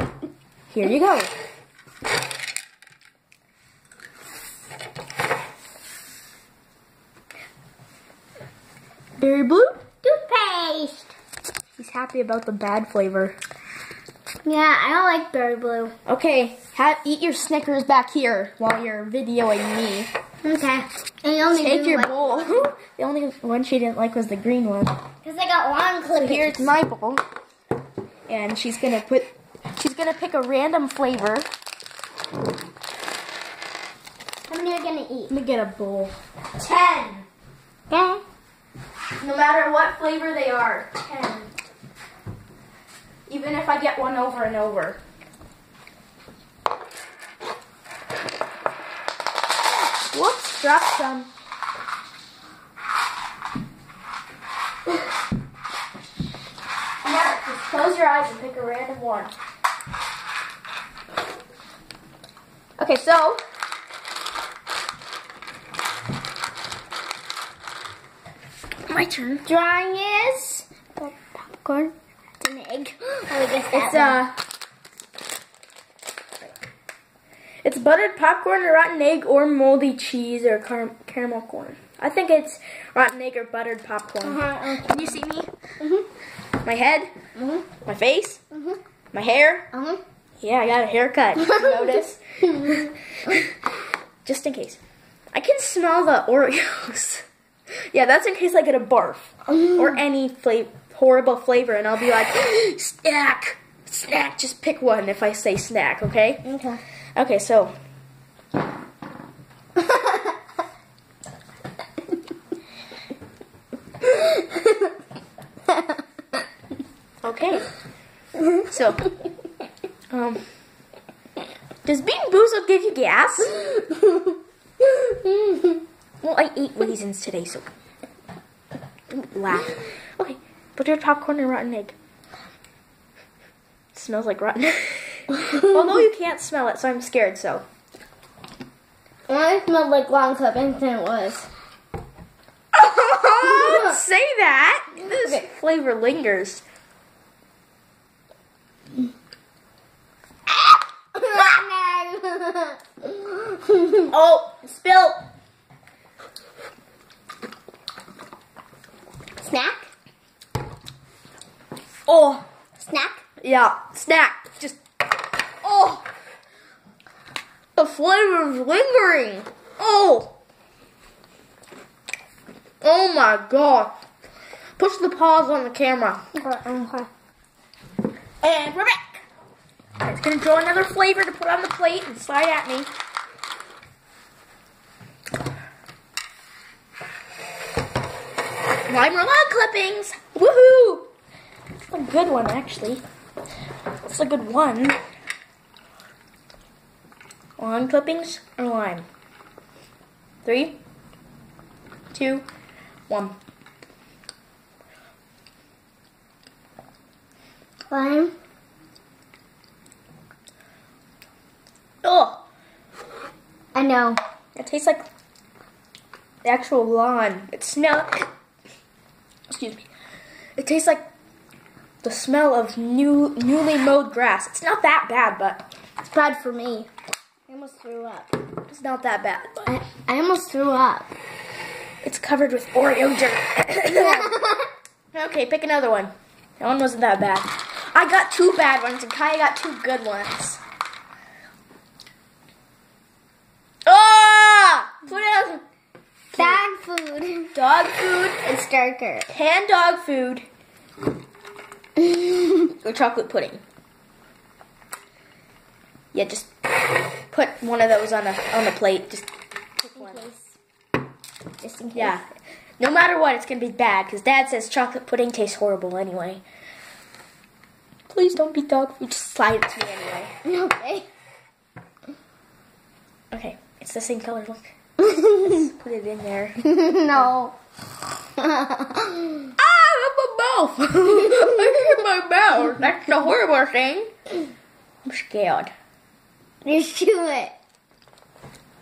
Here you go. Berry blue? Toothpaste. He's happy about the bad flavor. Yeah, I don't like berry blue. Okay, ha eat your Snickers back here while you're videoing me. Okay. And you only Take your like, bowl. the only one she didn't like was the green one. Because I got long So here's my bowl. And she's gonna put, she's gonna pick a random flavor. How many are you going to eat? Let me get a bowl. Ten! Okay. No matter what flavor they are, ten. Even if I get one over and over. Whoops, dropped some. Now, just close your eyes and pick a random one. Okay, so my turn. Drawing is Popcorn. It's an egg. Oh, I guess It's uh It's buttered popcorn, or rotten egg, or moldy cheese, or car- caramel corn. I think it's rotten egg or buttered popcorn. Uh-huh, Can you see me? Mhm. My head, Mhm. my face, Mhm. my hair. Uh-huh. Yeah, I got a haircut. Notice? Just in case. I can smell the Oreos. yeah, that's in case I get a barf or any fla- horrible flavor, and I'll be like, snack, snack. Just pick one if I say snack, okay? Okay. Okay, so okay, so um, does Bean Boozled give you gas? Well, I ate raisins today, so don't laugh. Okay, buttered popcorn and rotten egg. smells like rotten. Although you can't smell it, so I'm scared. So Mine smelled like long clippings and it was. don't say that. This Okay. flavor lingers. Oh, spill. Snack? Oh, Yeah, snack. Just oh, the flavor is lingering. Oh, oh my god. Push the pause on the camera. Okay. And we're back. It's gonna draw another flavor to put on the plate and slide at me. Lime lawn clippings! Woohoo! A good one, actually. It's a good one. Lawn clippings or lime? Three, two, one. Lime? Oh, I know. it tastes like the actual lawn. It smells. Excuse me. It tastes like the smell of new, newly mowed grass. It's not that bad, but It's bad for me. I almost threw up. It's not that bad. but I, I almost threw up. It's covered with Oreo dirt. okay, pick another one. That one wasn't that bad. I got two bad ones and Kaya got two good ones. Ah! Put out Bad food. dog food, And starker. canned dog food, or chocolate pudding. Yeah, just put one of those on a on a plate. Just pick one. Just in case. Yeah. No matter what, it's gonna be bad because Dad says chocolate pudding tastes horrible anyway. Please don't be dog food. Just slide it to me anyway. Okay. Okay, it's the same color. Look, put it in there. no. Look at my mouth. That's the horrible thing. I'm scared. Let's do it.